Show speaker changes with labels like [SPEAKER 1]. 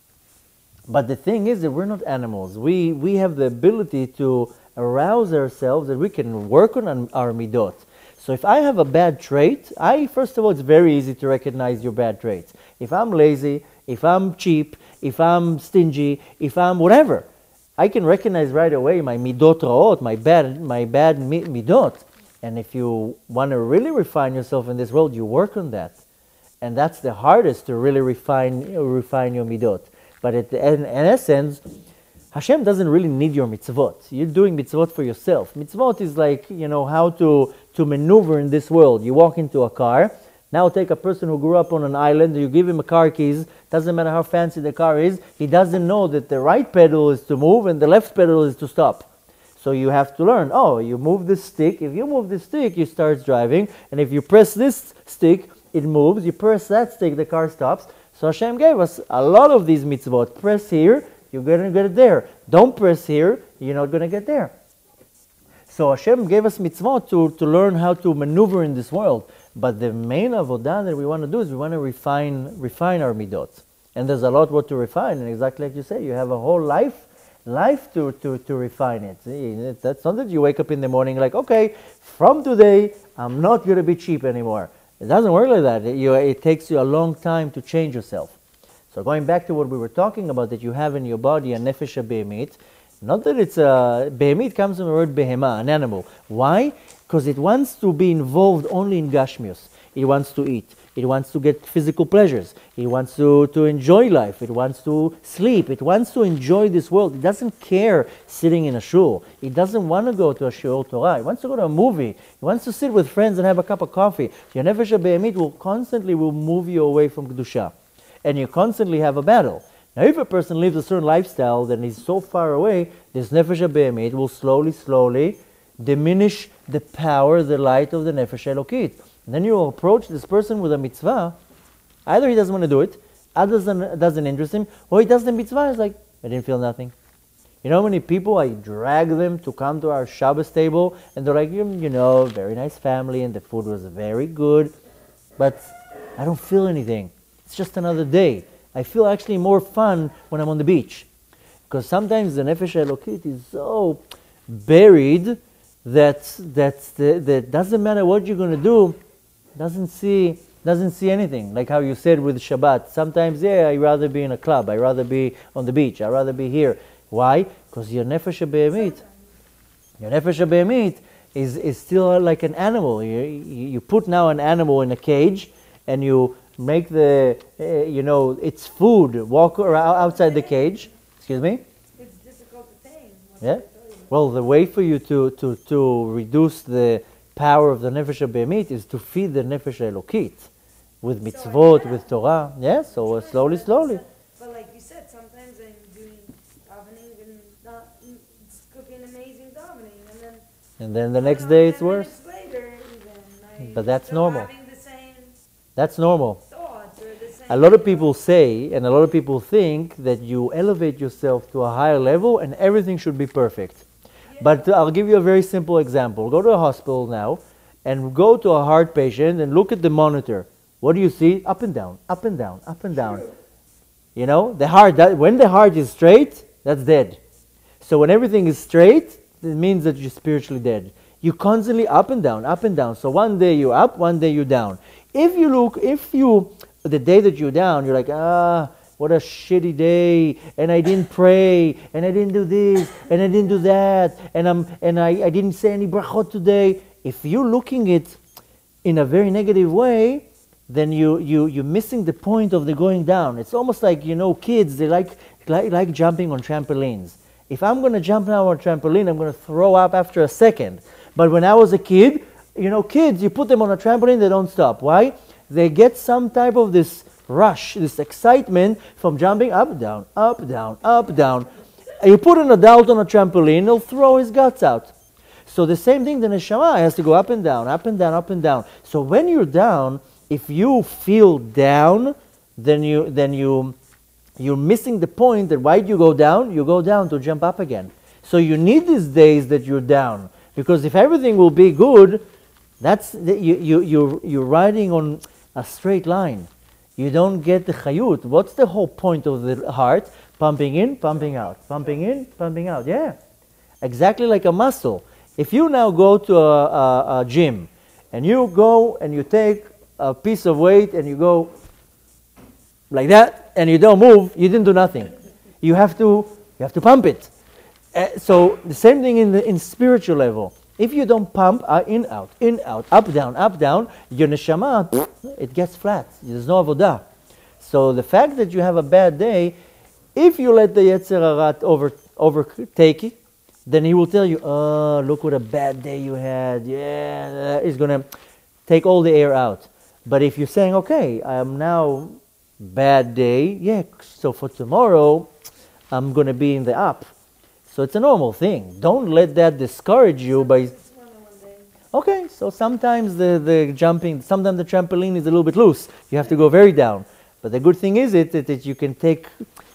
[SPEAKER 1] But the thing is that we're not animals. We, we have the ability to arouse ourselves and we can work on our midot. So if I have a bad trait, I first of all it's very easy to recognize your bad traits. If I'm lazy, if I'm cheap, if I'm stingy, if I'm whatever, I can recognize right away my midot raot, my bad my bad midot. And if you want to really refine yourself in this world, you work on that. And that's the hardest to really refine refine your midot. But at the, in, in essence, Hashem doesn't really need your mitzvot. You're doing mitzvot for yourself. Mitzvot is like, you know, how to, to maneuver in this world. You walk into a car. Now take a person who grew up on an island, you give him a car keys, doesn't matter how fancy the car is, he doesn't know that the right pedal is to move and the left pedal is to stop. So you have to learn, oh, you move this stick. If you move this stick, you start driving. And if you press this stick, it moves. You press that stick, the car stops. So Hashem gave us a lot of these mitzvot. Press here, you're going to get it there. Don't press here, you're not going to get there. So Hashem gave us mitzvot to, to learn how to maneuver in this world. But the main avodah that we want to do is we want to refine, refine our midot. And there's a lot what to refine. And exactly like you say, you have a whole life life to, to, to refine it. See, That's not that you wake up in the morning like, okay, from today, I'm not going to be cheap anymore. It doesn't work like that. It, you, it takes you a long time to change yourself. So going back to what we were talking about, that you have in your body a nefesh behemit, Not that it's a behemit comes from the word behema, an animal. Why? Because it wants to be involved only in gashmius. It wants to eat. It wants to get physical pleasures. It wants to, to enjoy life. It wants to sleep. It wants to enjoy this world. It doesn't care sitting in a shul. It doesn't want to go to a shiur Torah. It wants to go to a movie. It wants to sit with friends and have a cup of coffee. Your nefesh behemit will constantly will move you away from kedusha, and you constantly have a battle. Now, if a person lives a certain lifestyle then he's so far away, this nefesh behemit will slowly, slowly diminish the power, the light of the nefesh elokit. Then you approach this person with a mitzvah. Either he doesn't want to do it, either doesn't, doesn't interest him, or he does the mitzvah. He's like, I didn't feel nothing. You know how many people I drag them to come to our Shabbos table, and they're like, you know, very nice family, and the food was very good, but I don't feel anything. It's just another day. I feel actually more fun when I'm on the beach. Because sometimes the Nefesh Elokit is so buried that, that, that doesn't matter what you're going to do, doesn't see doesn't see anything. Like how you said with Shabbat. Sometimes, yeah, I'd rather be in a club. I'd rather be on the beach. I'd rather be here. Why? Because your nefesh behemit, your nefesh behemit is, is still like an animal. You, you put now an animal in a cage and you make the, uh, you know, its food walk around outside the cage. Excuse me?
[SPEAKER 2] It's difficult to tame.
[SPEAKER 1] Yeah.
[SPEAKER 2] I tell you.
[SPEAKER 1] Well, the way for you to, to, to reduce the power of the nefesh behemit is to feed the nefesh elokit with
[SPEAKER 2] So
[SPEAKER 1] mitzvot,
[SPEAKER 2] have.
[SPEAKER 1] with Torah. Yeah, so uh, slowly, slowly.
[SPEAKER 2] But like you said, sometimes I'm doing davening and not it's cooking amazing davening, and then
[SPEAKER 1] And then the next day it's worse.
[SPEAKER 2] Later, even,
[SPEAKER 1] But that's normal. That's normal.
[SPEAKER 2] thoughts or the same
[SPEAKER 1] A lot of people say, and a lot of people think, that you elevate yourself to a higher level and everything should be perfect. But I'll give you a very simple example. Go to a hospital now and go to a heart patient and look at the monitor. What do you see? Up and down, up and down, up and down. You know, the heart, that, when the heart is straight, that's dead. So when everything is straight, it means that you're spiritually dead. You're constantly up and down, up and down. So one day you're up, one day you're down. If you look, if you, the day that you're down, you're like, ah, what a shitty day, and I didn't pray, and I didn't do this, and I didn't do that, and, I'm, and I, I didn't say any brachot today. If you're looking it in a very negative way, then you, you, you're missing the point of the going down. It's almost like, you know, kids, they like, like, like jumping on trampolines. If I'm going to jump now on a trampoline, I'm going to throw up after a second. But when I was a kid, you know, kids, you put them on a trampoline, they don't stop. Why? They get some type of this rush, this excitement from jumping up, down, up, down, up, down. You put an adult on a trampoline, he'll throw his guts out. So the same thing, the neshama has to go up and down, up and down, up and down. So when you're down, if you feel down, then you then you you're missing the point that why do you go down? You go down to jump up again. So you need these days that you're down because if everything will be good, that's you you you you're riding on a straight line. You don't get the chayut. What's the whole point of the heart? Pumping in, pumping out, pumping in, pumping out. Yeah, exactly like a muscle. If you now go to a, a, a gym and you go and you take a piece of weight and you go like that and you don't move, you didn't do nothing. You have to you have to pump it. Uh, so the same thing in the in spiritual level. If you don't pump uh, in out in out up down up down, your neshama it gets flat. There's no avodah. So the fact that you have a bad day, if you let the yetzer hara over overtake it, then he will tell you, "Oh, look what a bad day you had." Yeah, he's gonna take all the air out. But if you're saying, "Okay, I am now bad day," yeah. So for tomorrow, I'm gonna be in the up. So it's a normal thing. Don't let that discourage you by. Okay, so sometimes the, the jumping, sometimes the trampoline is a little bit loose. You have to go very down. But the good thing is it that, that you can take,